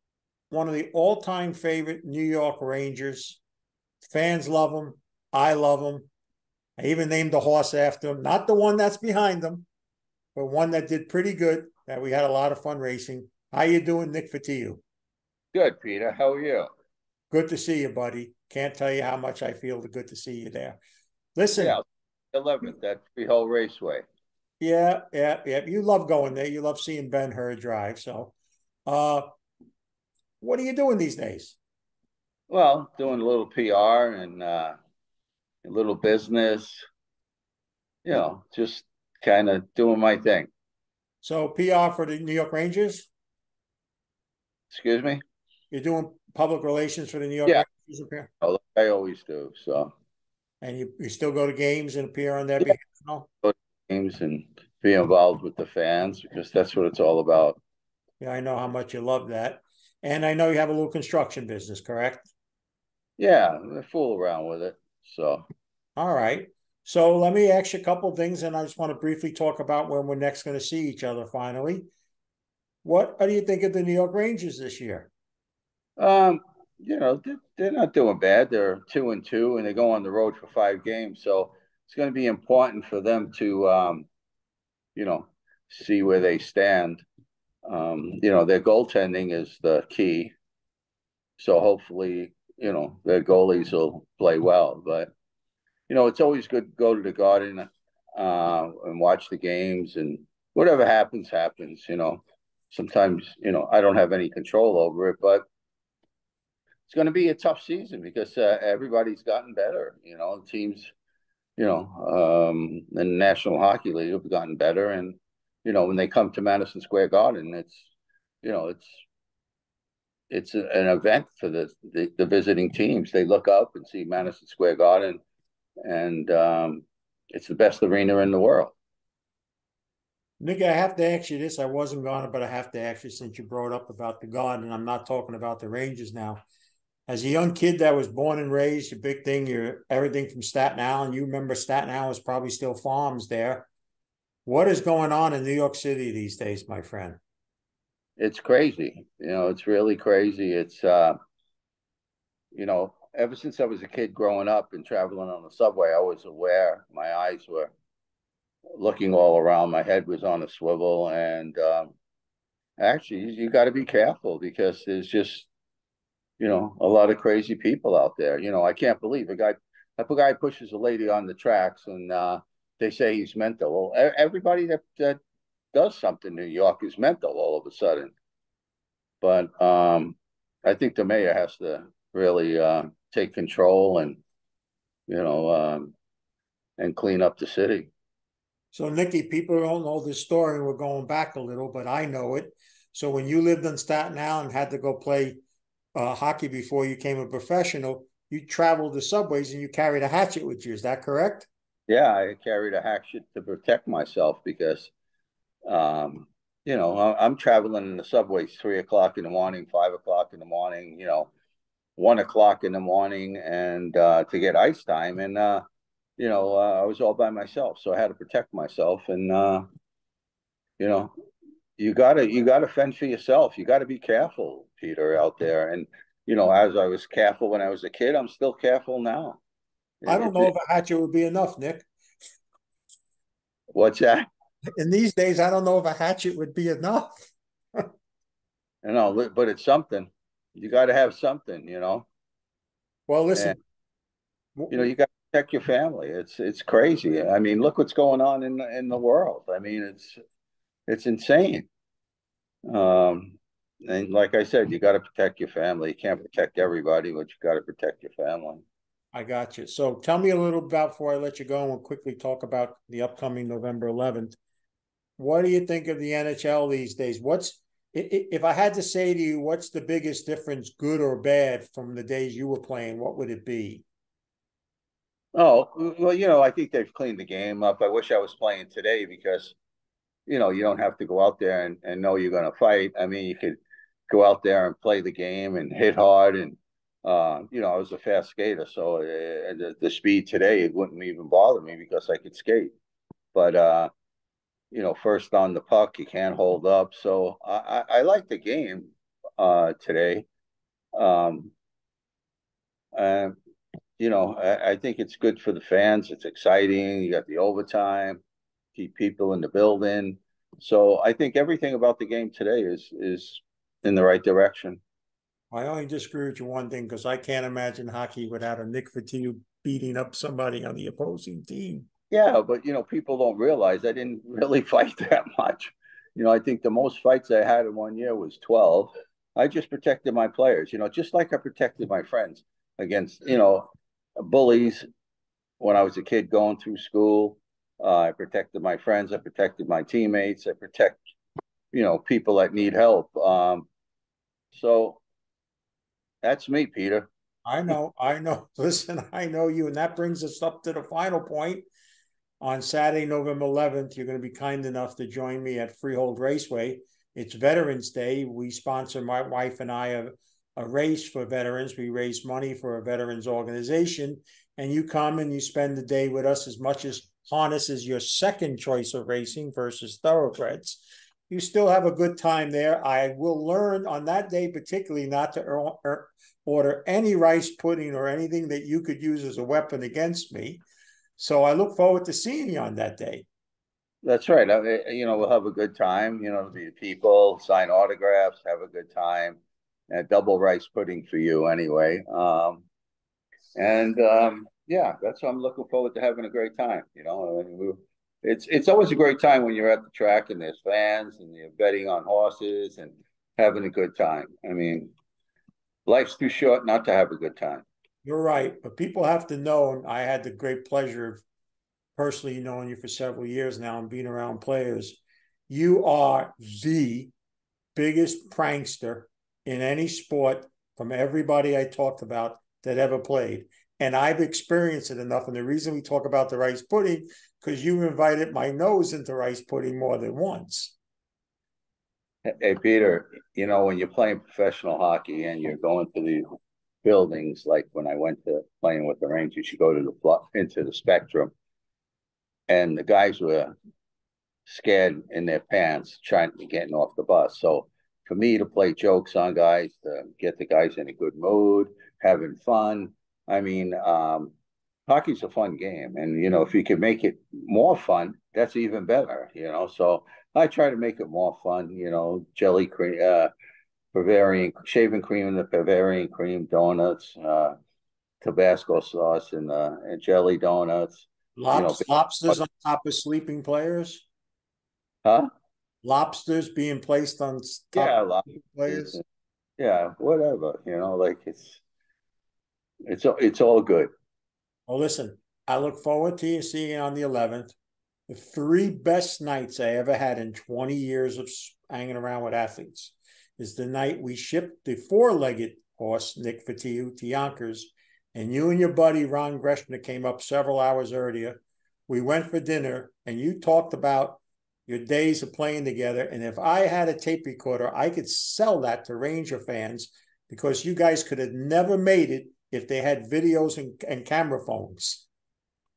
one of the all-time favorite New York Rangers. Fans love him. I love him. I even named a horse after him, not the one that's behind them, but one that did pretty good. That we had a lot of fun racing. How you doing, Nick Fotiu? Good, Peter. How are you? Good to see you, buddy. Can't tell you how much I feel good to see you there. Listen, yeah, 11th at Freehold Raceway. Yeah, yeah, yeah. You love going there. You love seeing Ben Hur drive. So, uh, what are you doing these days? Well, doing a little PR and uh, a little business. You know, just kind of doing my thing. So, PR for the New York Rangers. Excuse me. You're doing public relations for the New York yeah. Rangers. Oh, I always do. So. And you, you still go to games and appear on their yeah. behalf? No? Games and be involved with the fans because that's what it's all about. Yeah, I know how much you love that. And I know you have a little construction business, correct? Yeah, I fool around with it. So, all right. So let me ask you a couple things, and I just want to briefly talk about when we're next going to see each other finally. What do you think of the New York Rangers this year? Um, you know, they're, they're not doing bad. They're two and two, and they go on the road for five games. So it's going to be important for them to, um, you know, see where they stand. Um, you know, their goaltending is the key. So hopefully, you know, their goalies will play well. But, you know, it's always good to go to the garden uh, and watch the games and whatever happens, happens, you know. Sometimes, you know, I don't have any control over it, but it's going to be a tough season because uh, everybody's gotten better. You know, teams, you know, um, the National Hockey League have gotten better, and you know, when they come to Madison Square Garden, it's, you know, it's it's a, an event for the, the, the visiting teams. They look up and see Madison Square Garden, and um, it's the best arena in the world. Nick, I have to ask you this. I wasn't gonna, but I have to ask you since you brought up about the Garden. I'm not talking about the Rangers now as a young kid that was born and raised, your big thing, you're everything from Staten Island. You remember Staten Island was probably still farms there. What is going on in New York City these days, my friend? It's crazy. You know, it's really crazy. It's uh you know, ever since I was a kid growing up and traveling on the subway, I was aware my eyes were looking all around. My head was on a swivel. And um, actually, you got to be careful because there's just you know, a lot of crazy people out there. You know, I can't believe a guy, a guy pushes a lady on the tracks and uh, they say he's mental. Well, everybody that, that does something in New York is mental all of a sudden. But um, I think the mayor has to really uh, take control and, you know, um, and clean up the city. So, Nikki, people don't know this story. We're going back a little, but I know it. So, when you lived in Staten Island, had to go play uh, hockey before you became a professional, you traveled the subways and you carried a hatchet with you. Is that correct? Yeah, I carried a hatchet to protect myself because, um, you know, I'm traveling in the subways three o'clock in the morning, five o'clock in the morning, you know, one o'clock in the morning, and uh, to get ice time. And, uh, you know, uh, I was all by myself, so I had to protect myself. And, uh, you know, you gotta you gotta fend for yourself. You gotta be careful, Peter, out there. And you know, as I was careful when I was a kid, I'm still careful now. I don't know if a hatchet would be enough, Nick. What's that? In these days, I don't know if a hatchet would be enough. I know, but it's something. You got to have something, you know. Well, listen. And, you know, you got to protect your family. It's it's crazy. I mean, look what's going on in in the world. I mean, it's it's insane. Um, and like I said, you got to protect your family. You can't protect everybody, but you got to protect your family. I got you. So tell me a little about before I let you go and we'll quickly talk about the upcoming November 11th. What do you think of the NHL these days? What's if I had to say to you, what's the biggest difference, good or bad, from the days you were playing? What would it be? Oh well, you know, I think they've cleaned the game up. I wish I was playing today because you know, you don't have to go out there and, and know you're going to fight. I mean, you could go out there and play the game and hit hard and Uh, you know, I was a fast skater, so uh, the, the speed today it wouldn't even bother me because I could skate. But uh, you know, first on the puck, you can't hold up. So I, I, I like the game uh, today. Um, and you know, I, I, think it's good for the fans. It's exciting. You got the overtime, keep people in the building. So I think everything about the game today is is in the right direction. I only disagree with you one thing because I can't imagine hockey without a Nick Fotiu beating up somebody on the opposing team. Yeah, but you know, people don't realize I didn't really fight that much. You know, I think the most fights I had in one year was 12. I just protected my players, you know, just like I protected my friends against, you know, bullies when I was a kid going through school. Uh, I protected my friends. I protected my teammates. I protect, you know, people that need help. Um, so that's me, Peter. I know. I know. Listen, I know you. And that brings us up to the final point. On Saturday, November 11th, you're going to be kind enough to join me at Freehold Raceway. It's Veterans Day. We sponsor, my wife and I, a, a race for veterans. We raise money for a veterans organization. And you come and you spend the day with us as much as harness is your second choice of racing versus thoroughbreds you still have a good time there. I will learn on that day, particularly, not to er, order any rice pudding or anything that you could use as a weapon against me. So I look forward to seeing you on that day. That's right. I, you know, we'll have a good time. You know, the people sign autographs, have a good time. And double rice pudding for you anyway. Um, and um, yeah, that's what I'm looking forward to having a great time. You know, and we it's it's always a great time when you're at the track and there's fans and you're betting on horses and having a good time. I mean, life's too short not to have a good time. You're right, but people have to know. And I had the great pleasure of personally knowing you for several years now and being around players. You are the biggest prankster in any sport from everybody I talked about that ever played. And I've experienced it enough. And the reason we talk about the rice pudding because you invited my nose into rice pudding more than once. Hey, Peter, you know, when you're playing professional hockey and you're going to these buildings, like when I went to playing with the Rangers, you go to the into the spectrum, and the guys were scared in their pants trying to getting off the bus. So for me to play jokes on guys, to get the guys in a good mood, having fun. I mean, um, hockey's a fun game, and you know if you can make it more fun, that's even better. You know, so I try to make it more fun. You know, jelly cream, uh, Bavarian shaving cream and the Bavarian cream donuts, uh, Tabasco sauce and uh, and jelly donuts. Lobs- you know, lobsters on top of sleeping players. Huh? Lobsters being placed on yeah, players. Yeah, whatever. You know, like it's it's it's all good. Well, listen, I look forward to you seeing you on the 11th. The three best nights I ever had in 20 years of hanging around with athletes is the night we shipped the four-legged horse, Nick Fotiu, to Yonkers, and you and your buddy Ron Greschner came up several hours earlier. We went for dinner, and you talked about your days of playing together. And if I had a tape recorder, I could sell that to Ranger fans because you guys could have never made it if they had videos and, and camera phones.